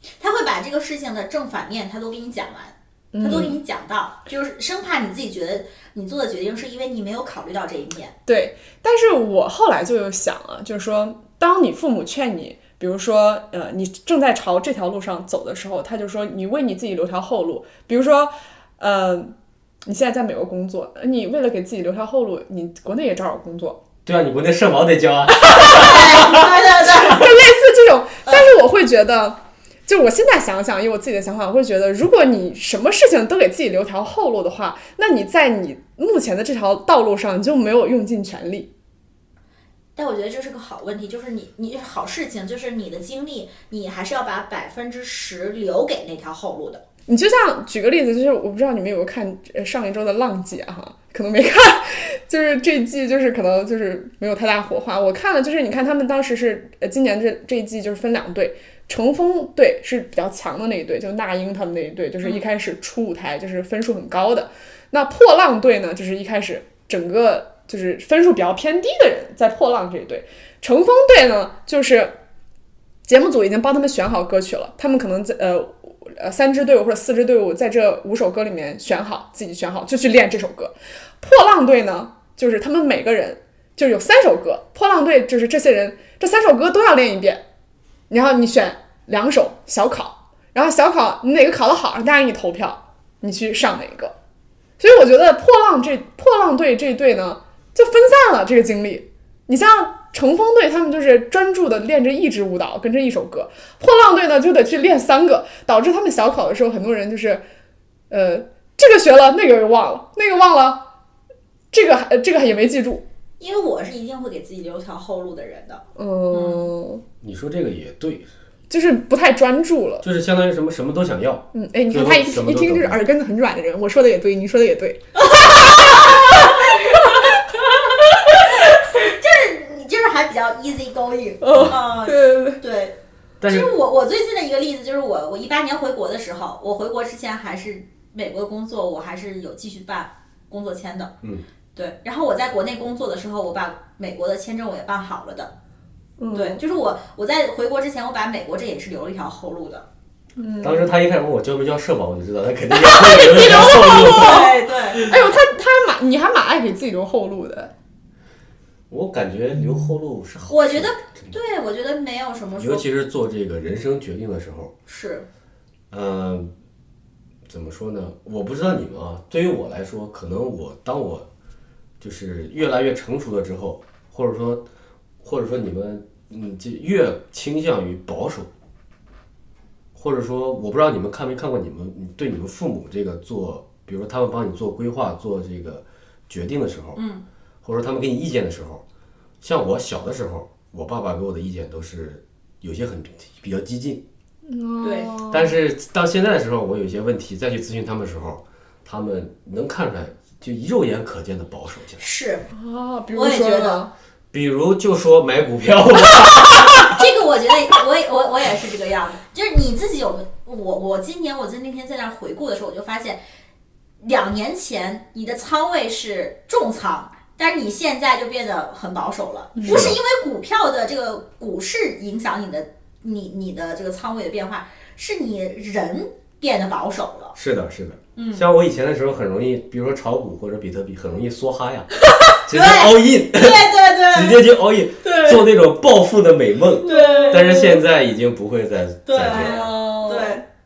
他会把这个事情的正反面他都给你讲完，他都给嗯你讲到，就是生怕你自己觉得你做的决定是因为你没有考虑到这一 面。对，但是我后来就有想了，就是说，当你父母劝你，比如说，呃，你正在朝这条路上走的时候，他就说你为你自己留条后路。比如说，呃，你现在在美国工作，呃你为了给自己留条后路，你国内也找找工作， 对啊，你国内社保得交啊。对对对。就类似这种。但是我会觉得。就我现在想想，以我自己的想法，我会觉得，如果你什么事情都给自己留条后路的话，那你在你目前的这条道路上，你就没有用尽全力。但我觉得这是个好问题，就是你你好事情，就是你的精力，你还是要把百分之十留给那条后路的。你就像举个例子，就是我不知道你们有没有看呃上一周的《浪姐》哈，可能没看， 就是这季就是可能就是没有太大火花。我看了，就是你看他们当时是呃今年这这一季就是分两队，乘风队是比较强的那一队，就那英他们那一队，就是一开始出舞台就是分数很高的。那破浪队呢，就是一开始整个就是分数比较偏低的人在破浪这一队，乘风队呢就是。节目组已经帮他们选好歌曲了，他们可能在呃呃三支队伍或者四支队伍在这五首歌里面选好，自己选好就去练这首歌。破浪队呢，就是他们每个人就是有三首歌，破浪队就是这些人这三首歌都要练一遍，然后你选两首小考，然后小考你哪个考得好，让大家给你投票，你去上哪个。所以我觉得破浪这破浪队这一队呢，就分散了这个精力。你像成风队他们就是专注的练着一支舞蹈，跟着一首歌；破浪队呢就得去练三个，导致他们小考的时候，很多人就是，呃，这个学了，那个又忘了，那个忘了，这个还呃这个也没记住。因为我是一定会给自己留条后路的人的。嗯， 你说这个也对，就是不太专注了。就是相当于什么什么都想要，嗯，哎，你看对他一我什么一都听懂就是耳根子很软的人，我说的也对，你说的也对，你就是还比较 easy going，哦嗯，对对对，对，但就是是我我最近的一个例子，就是我我一八年回国的时候，我回国之前还是美国工作，我还是有继续办工作签的。嗯，对。然后我在国内工作的时候，我把美国的签证我也办好了的。嗯对，就是我我在回国之前，我把美国这也是留了一条后路的。嗯当时他一开始问我交没交社保，我就知道 他肯定要留条后路。对对，哎呦，他他还蛮你还蛮爱给自己留后路的，我感觉留后路是好，我觉得对，我觉得没有什么尤说其是做这个人生决定的时候，是呃，怎么说呢？我不知道你们啊，对于我来说，可能我当我就是越来越成熟了之后，或者说，或者说你们，嗯，就越倾向于保守，或者说，我不知道你们看没看过你们你对你们父母这个做，比如说他们帮你做规划、做这个决定的时候，嗯，或者说他们给你意见的时候，像我小的时候，我爸爸给我的意见都是有些很比较激进。对哦但是到现在的时候，我有一些问题再去咨询他们的时候，他们能看出来，就肉眼可见的保守起来。是，啊，比如我也说觉呢得。比如就说买股票，这个我觉得我也我我也是这个样子，就是你自己有没我我今年我在那天在那儿回顾的时候，我就发现，两年前你的仓位是重仓，但是你现在就变得很保守了，不是因为股票的这个股市影响你的你你的这个仓位的变化，是你人变得保守了。 是的，是的，嗯，像我以前的时候很容易，比如说炒股或者比特币，很容易梭哈呀，直接 all in，对对直对，接就 all in，对做那种暴富的美梦。对但是现在已经不会再再这样了，哦，，